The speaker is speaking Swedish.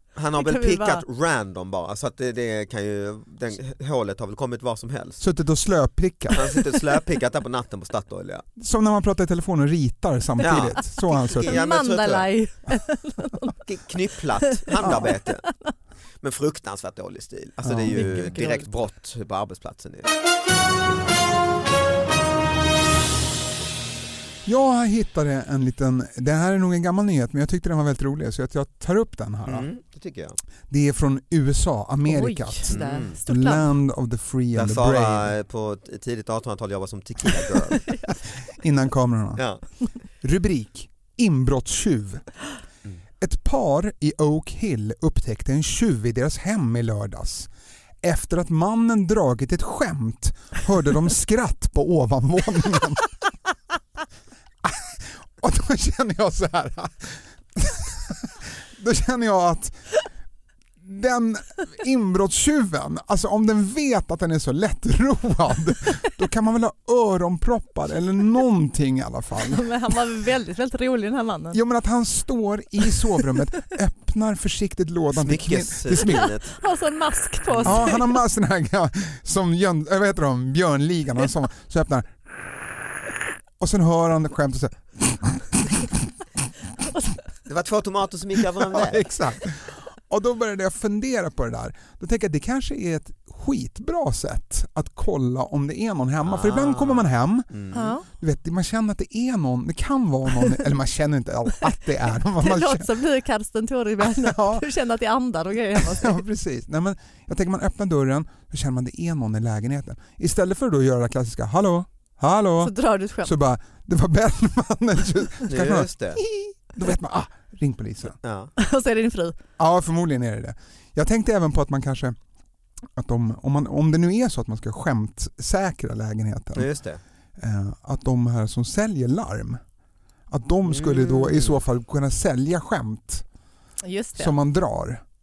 Han har Det väl kan vi pickat random bara så att det, det kan ju, den, hålet har väl kommit var som helst. Suttit och slöprickat. Han sitter och slöpickat där på natten på Statoil ja. Som när man pratar i telefon och ritar samtidigt. Så har han suttit. Ja, men så tror jag. Mandalay. K- Knypplat handarbete. Men fruktansvärt dålig stil. Alltså Ja. det är ju Mycket, mycket direkt brott på arbetsplatsen. ju. Jag hittade en liten, det här är nog en gammal nyhet men jag tyckte den var väldigt rolig så att jag tar upp den här. Mm, det tycker jag. Det är från USA, Amerika. Oj, det där. Mm. Stort land. Land of the free Där and the brave. Sara på t- tidigt 1800-tal jobbade som tequila girl. Innan kamerorna. Ja. Rubrik Inbrottstjuv. Ett par i Oak Hill upptäckte en tjuv i deras hem i lördags. Efter att mannen dragit ett skämt hörde de skratt på ovanvåningen. Och då känner jag så här. Då känner jag att den inbrottstjuven, alltså om den vet att den är så lättroad, då kan man väl ha öronproppar eller någonting i alla fall. Men han var väldigt, väldigt rolig den här mannen. Jo men att han står i sovrummet, öppnar försiktigt lådan till kvin- till smink. Smyckesvinet. Har så en mask på sig. Ja, han har med sig den här gamla- som Jön, äh, vad heter de, Björnligan, och så, så öppnar han. och sen hör han skämt och så, Det var två tomater som gick över en ja, väg. exakt. Och då började jag fundera på det där. Då tänker jag att det kanske är ett skitbra sätt att kolla om det är någon hemma. För ibland kommer man hem, Ah. Ja. du vet, man känner att det är någon, det kan vara någon, eller man känner inte att det är någon. Det man låter som du Karsten Torgby. Ja. Du känner att det andar och grejer hemma hos dig. Ja, precis. Nej, men jag tänker man öppnar dörren så känner man det är någon i lägenheten. Istället för då att göra det klassiska hallå, hallå, Så drar du ett skämt. så bara det var Bellmannen. Så kanske man- Just det. Då vet man, ah, ring polisen. Ja. Och så är det din fru. Ja, förmodligen är det det. Jag tänkte även på att man kanske, att om, om, man, om det nu är så att man ska skämtsäkra lägenheten, Ja, just det. eh, att de här som säljer larm, att de skulle då Mm. i så fall kunna sälja skämt Just det. som man drar.